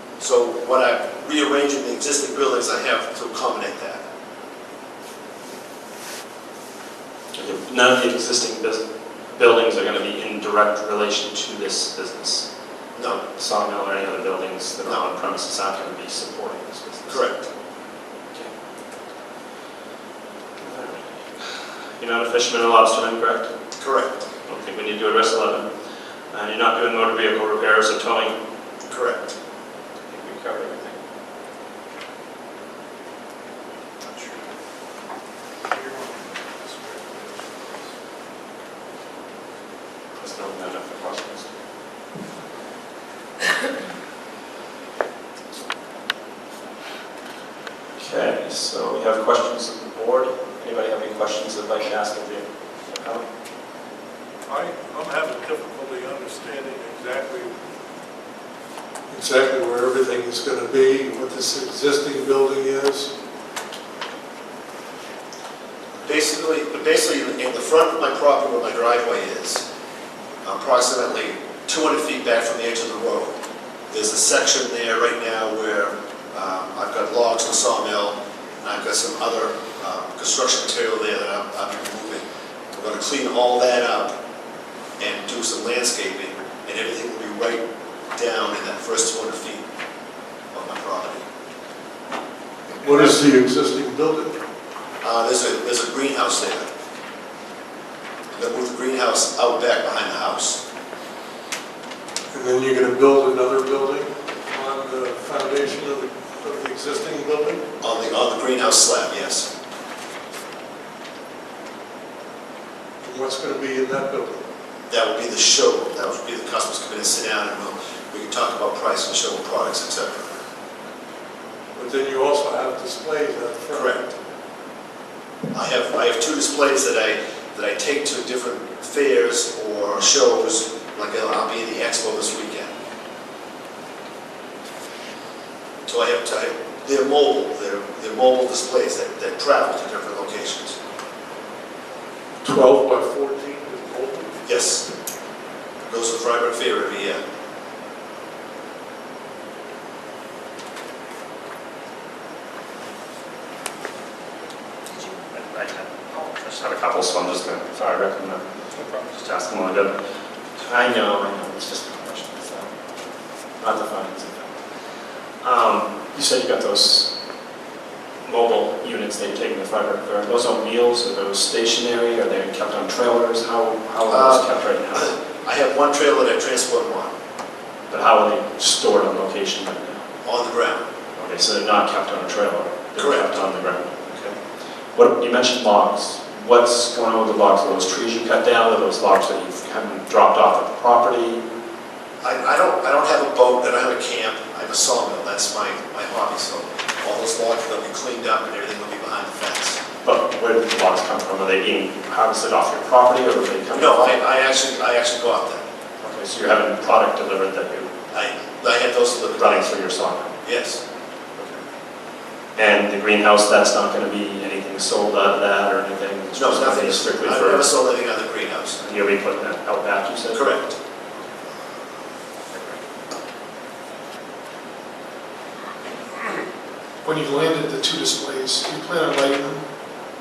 So what I'm rearranging the existing buildings I have to accommodate that. None of the existing bus- buildings are going to be in direct relation to this business. No, Sawmill or any other buildings that are on premises aren't going to be supporting this business. correct. You're not a fisherman or lobsterman, correct? Correct. I don't think we need to address 11. And you're not doing motor vehicle repairs or towing. Correct. I think we covered everything. Let's not add up the questions. Okay, so we have questions of the board. Anybody have any questions that I can ask of you? I, I'm having difficulty understanding exactly. Exactly where everything is going to be, what this existing building is. Basically, but basically, in the front of my property where my driveway is, approximately 200 feet back from the edge of the road, there's a section there right now where um, I've got logs and sawmill, and I've got some other um, construction material there that I'm- I'm removing. I'm going to clean all that up and do some landscaping, and everything will be right down in that first 200 feet of my property. What is the existing building? Uh, there's a, there's a greenhouse there. They moved the greenhouse out back behind the house. And then you're going to build another building on the foundation of the, of the existing building? On the, on the greenhouse slab, yes. And What's going to be in that building? That would be the show, that would be the customers come in and sit down and we'll, we can talk about price and show what products, et cetera. But then you also have displays out front. Correct. I have, I have two displays that I, that I take to different fairs or shows, like uh, I'll be in the expo this weekend. So I have, I have- they're mobile, they're, they're mobile displays that, that travel to different locations. 12 by 14 is open. Yes, goes to Freiburg Fair every year. I I just have a couple, so I'm just going to, sorry, Rick, I'm going to uh, just ask them all together. I know, I know, it's just a question, so, not the findings of fact. Um, You said you got those mobile units that you're taking the fiber, are those on wheels, are those stationary, are they kept on trailers? How, how are those kept right now? I have one trailer that I transport one, But how are they stored on location right now? on the ground. Okay, so they're not kept on a trailer? They're Correct. kept on the ground? Okay. What, you mentioned logs. What's going on with the logs? Are those trees you cut down, are those logs that you've kind of dropped off at the property? I, I don't, I don't have a boat, I don't have a camp, I have a sawmill, that's my, my hobby, so all those logs will be cleaned up and everything will be behind the fence. But where did the logs come from? Are they being harvested off your property or are they coming? No, I, I actually, I actually bought them. Okay, so you're having product delivered that you're I, I had those delivered. running through your sawmill? Yes, And the greenhouse, that's not going to be anything sold out of that or anything? It's no, just gonna nothing, be Strictly I've never for, sold anything out of the greenhouse. you'll be putting that out back, you said? Correct. When you've landed the two displays, do you plan on lighting them,